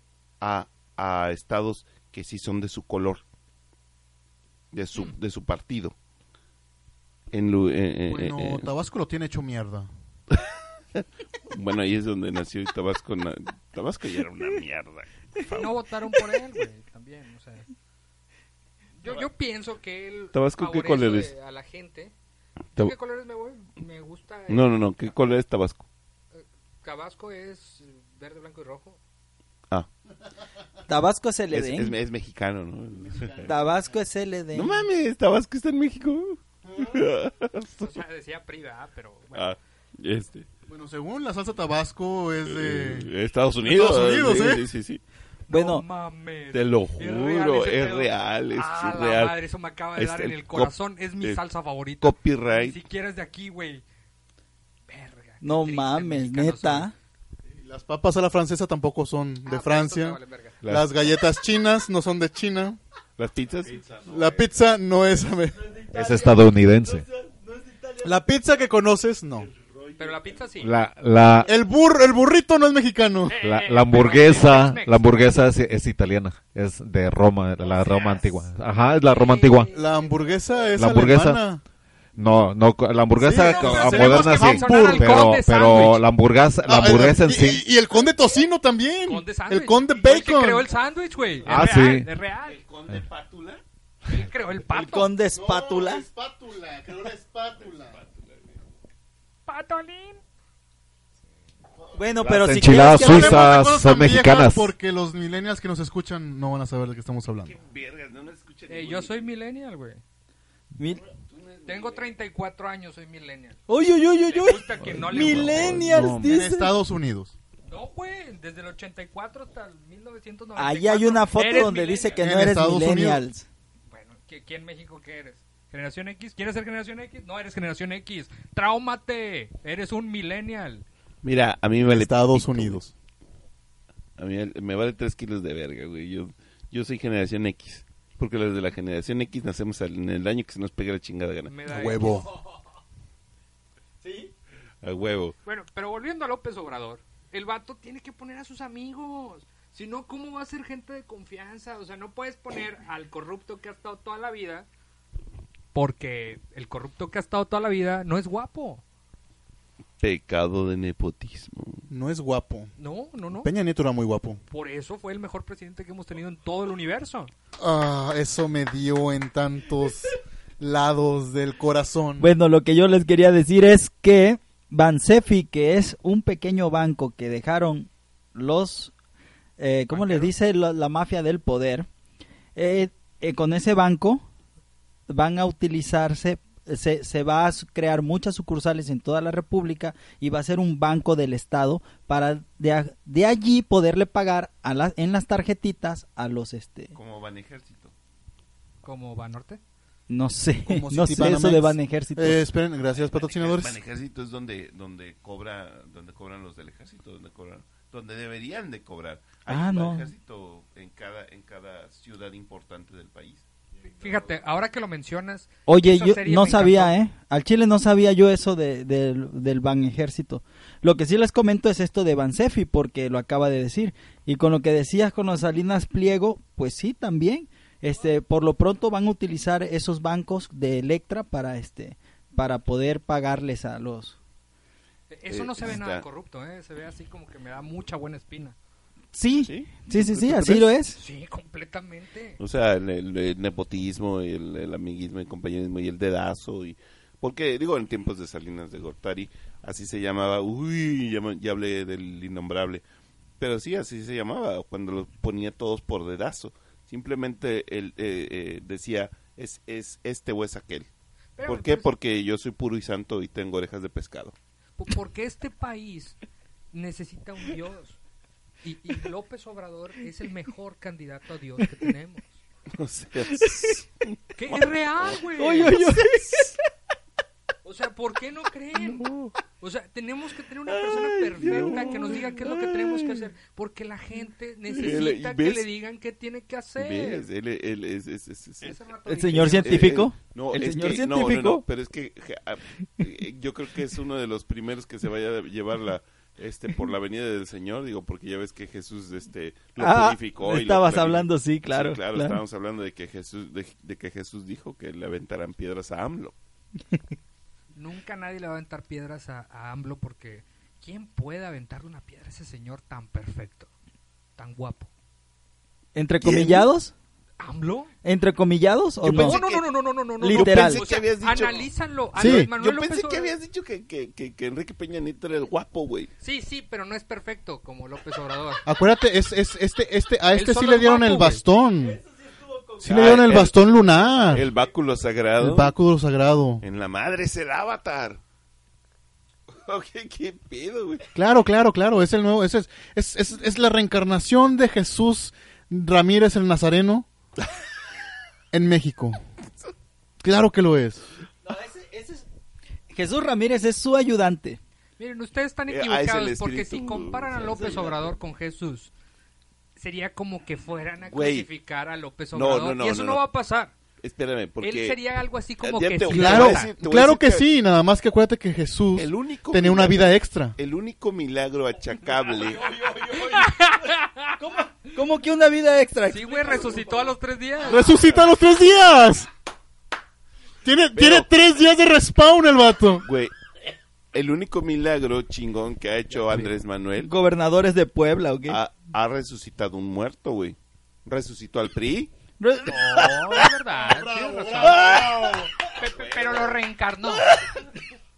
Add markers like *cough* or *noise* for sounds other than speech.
a, a estados que sí son de su color, de su, de su partido? En, lu- eh, eh, eh, Bueno, eh, Tabasco lo tiene hecho mierda. Bueno, ahí es donde nació y Tabasco. na- Tabasco ya era una mierda. No votaron por él, *laughs* güey, también, o sea. Yo, yo pienso que él Tabasco, ¿qué favorece color es? a la gente. Tab- ¿Qué colores me voy? Me gusta el No, no, no. ¿Qué color es Tabasco? Tabasco es eh, verde, blanco y rojo. Ah, Tabasco es LD. es, es- es mexicano, ¿no? Tabasco es LD. No mames, Tabasco está en México. O sea, decía privada, pero bueno. Ah, este. Bueno, según la salsa Tabasco es de... Eh, Estados Unidos. Estados Unidos, sí, ¿eh? sí, sí, sí. Bueno, mames. Te lo Es juro, ese es pedo. real, es Ah, la real. madre, eso me acaba de Es dar en el el cop- corazón. es mi el salsa favorita. Ni Copyright. siquiera es de aquí, güey. Verga. qué no triste, mames, mexicanos neta. Las papas a la francesa tampoco son son. de Ah, Francia. pero esto me vale verga. Las, Las galletas chinas no son de China. las pizzas. La pizza no es... Es estadounidense. La pizza que conoces, no. Pero la pizza sí. La, la, El, burro, el burrito no es mexicano. Eh, la, eh, la hamburguesa, pero es Tex-Mex. la hamburguesa es, es italiana, es de Roma, la Roma antigua. Ajá, es la Roma antigua. La hamburguesa es La hamburguesa. alemana. No, no, la Sí, hamburguesa no, co- pero tenemos moderna que sí, mencionar al pero, Conde pero Sandwich. la hamburguesa, la Ah, hamburguesa en y- sí. Y, y el conde tocino también. Conde sándwich. el conde Y fue el que bacon. creó el sándwich, güey. Es Ah, real, sí. Es real. ¿Conde Pátula? Él creó el El pato. conde espátula. espátula, creó la espátula. Patolín. Bueno, Las pero si enchiladas quieres que suizas. hablemos- Esas son mexicanas. Porque los millennials que nos escuchan no van a saber de qué estamos hablando. Vergas, no nos escuchan. Eh, yo soy millennial, güey. Mil- Tengo 34 años, soy millennial. Uy, uy, uy, uy, Me uy. gusta que no le Millennials, No, En dice. Estados Unidos. No, güey, desde el 84 hasta el 1994. Ahí hay una foto Eres donde dice que millennial. no En eres Estados Unidos. millennials. Bueno, ¿qué- ¿quién en México qué eres? ¿Generación X? ¿Quieres ser generación X? No, eres generación X. Tráumate. Eres un millennial. Mira, a mí me vale. Estados pito, Unidos. güey. A mí me vale tres kilos de verga, güey. Yo, yo soy generación X. Porque los de la generación X nacemos al- en el año que se nos pegue la chingada gana. Me da- Huevo. A huevo. Bueno, pero volviendo a López Obrador, el vato tiene que poner a sus amigos. Si no, ¿cómo va a ser gente de confianza? O sea, no puedes poner al corrupto que ha estado toda la vida. Porque el corrupto que ha estado toda la vida no es guapo. Pecado de nepotismo. No es guapo. No, no, no. Peña Nieto era muy guapo. Por eso fue el mejor presidente que hemos tenido en todo el universo. Ah, eso me dio en tantos lados del corazón. Bueno, lo que yo les quería decir es que Bansefi, que es un pequeño banco que dejaron los, eh, ¿cómo les dice? La, la mafia del poder. eh, eh, con ese banco van a utilizarse, se, se va a su- crear muchas sucursales en toda la República y va a ser un banco del Estado para de, a- de allí poderle pagar a las en las tarjetitas a los, este, Como van ejército. Como va norte. no sé, Como *laughs* no sé, Citibanamex. eso de Van Ejército. Eh, esperen, gracias patrocinadores. ejército es donde, donde, cobra, donde cobran los del ejército. Donde, cobran, donde deberían de cobrar. Hay Ah, un no. ejército en cada, en cada ciudad importante del país. Fíjate, ahora que lo mencionas. Oye, esa yo serie no me sabía, encantó. ¿eh? Al Chile no sabía yo eso de, del del Ban Ejército. Lo que sí les comento es esto de Bansefi, porque lo acaba de decir. Y con lo que decías con los Salinas Pliego, pues sí, también. Este, por lo pronto van a utilizar esos bancos de Electra para este para poder pagarles a los Eso no Eh, se ve está- nada corrupto, ¿eh? Se ve así como que me da mucha buena espina. Sí. ¿Sí? Sí, sí, sí, ¿Tú así crees? lo *laughs* es. Sí, completamente. O sea, el, el- el nepotismo, el, el amiguismo, el compañerismo y el dedazo. y Porque, digo, en tiempos de Salinas de Gortari, así se llamaba. Uy, ya, me- ya hablé del innombrable. Pero sí, así se llamaba, cuando los ponía todos por dedazo. Simplemente él eh, eh, decía, es, es este o es aquel. Pero, ¿Por qué? pues, Porque yo soy puro y santo y tengo orejas de pescado. *laughs* P- Porque este país necesita un Dios. Y, y López Obrador es el mejor candidato a Dios que tenemos. O sea, Que es real, güey. O sea, ¿por qué no creen? O sea, tenemos que tener una persona perfecta que nos diga qué es lo que tenemos que hacer. Porque la gente necesita que ¿Ves? le digan qué tiene que hacer. ¿ves? eh, Él- él es- es- es- es- Ese rato El dije, señor científico. Eh, eh, no, el es señor que- no, no, no, científico. pero es que je- ah, eh, yo creo que es uno de los primeros que se vaya a llevar la este por la venida del Señor, digo, porque ya ves que Jesús este lo Ah, purificó y lo estabas plani- hablando, sí, claro, claro. estábamos hablando de que Jesús de, de que Jesús dijo que le aventarán piedras a AMLO. Nunca nadie le va a aventar piedras a, a AMLO porque ¿Quién puede aventarle una piedra a ese señor tan perfecto? Tan guapo. ¿Entre comillados? ¿AMLO? ¿Entre comillados o Yo no? pensé no, que- no, no, no, no, no, no, no. Literal. O Pensé que sea, habías dicho- Analízalo. Sí. Ana- Manuel Yo López pensé que Obrador- habías dicho que, que, que, que Enrique Peña Nieto era el guapo, güey. Sí, sí, pero no es perfecto como López Obrador. Acuérdate, es, es- este, este, a Él este sí solo le es dieron guapo, el güey. bastón. Sí le Ah, dieron el el- bastón Ah. lunar. El báculo sagrado. El báculo sagrado. En la madre es el avatar. *laughs* Ok, qué pedo, güey. Claro, claro, claro. Es el nuevo, es, es, es, es- es la reencarnación de Jesús Ramírez *laughs* el Nazareno en México. Claro que lo es. No, ese- ese es- Jesús Ramírez es su ayudante. Miren, ustedes están Eh, ah, es el equivocados porque si espíritu, comparan a es el López gato. Obrador con Jesús, sería como que fueran a Güey. clasificar a López No, Obrador. no, no, y eso no, no, no. va a pasar. Espérame, porque... Él sería algo así como Ya que... te- sí, Te Claro, voy a decir- te voy a claro decir que que- sí. Nada más que acuérdate que Jesús El único tenía una milagro- vida extra. El único milagro *laughs* achacable. ¿Cómo que una vida extra? Sí, güey, resucitó a los tres días. Resucita a los tres días. Tiene, tiene tres días de respawn el vato. Güey, el único milagro chingón que ha hecho Andrés Manuel Gobernadores de Puebla, ¿ok? ha, ha resucitado un muerto, güey. Resucitó al PRI. Re- No, es verdad, tienes razón. Pe- pe- Pero *laughs* lo reencarnó.